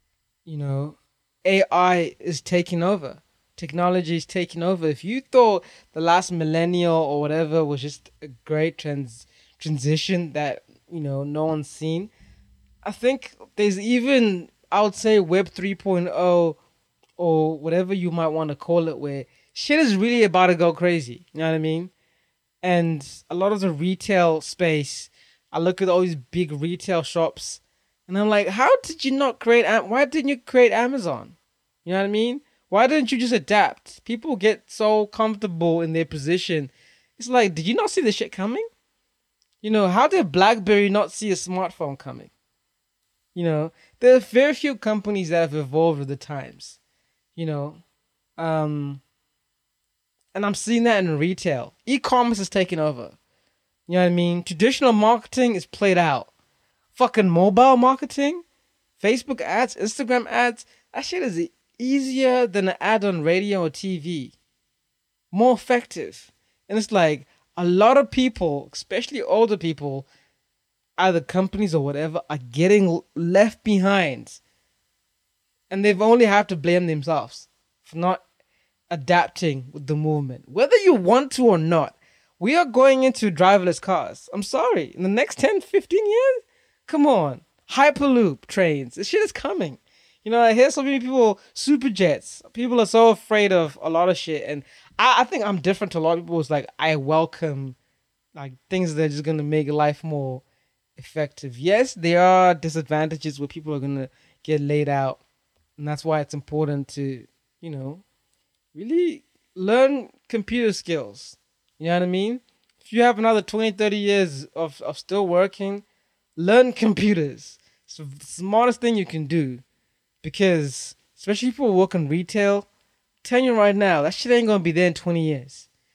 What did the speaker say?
You know, AI is taking over. Technology is taking over. If you thought the last millennial or whatever was just a great trans transition that you know no one's seen, I think there's even I would say Web 3.0 or whatever you might want to call it, where shit is really about to go crazy. You know what I mean? And a lot of the retail space, I look at all these big retail shops, and I'm like, how did you not create? Why didn't you create Amazon? You know what I mean? Why didn't you just adapt? People get so comfortable in their position. It's like, did you not see the shit coming? You know, how did BlackBerry not see a smartphone coming? You know, there are very few companies that have evolved with the times. You know, um, and I'm seeing that in retail. E-commerce is taking over. You know what I mean? Traditional marketing is played out. Fucking mobile marketing, Facebook ads, Instagram ads, that shit is easier than an ad on radio or TV. More effective. And it's like a lot of people, especially older people, either companies or whatever are getting left behind and they've only have to blame themselves for not adapting with the movement whether you want to or not we are going into driverless cars. I'm sorry. In the next 10 15 years? Come on. Hyperloop trains. This shit is coming. You know i hear so many people super jets. People are so afraid of a lot of shit. And i, I think i'm different to a lot of people. It's like i welcome like things that are just gonna make life more effective. Yes, there are disadvantages where people are gonna get laid out, and that's why it's important to, you know, really learn computer skills. You know what I mean? If you have another 20, 30 years of, of still working, learn computers. It's the smartest thing you can do. Because especially people who work in retail, telling you right now, that shit ain't gonna be there in 20 years.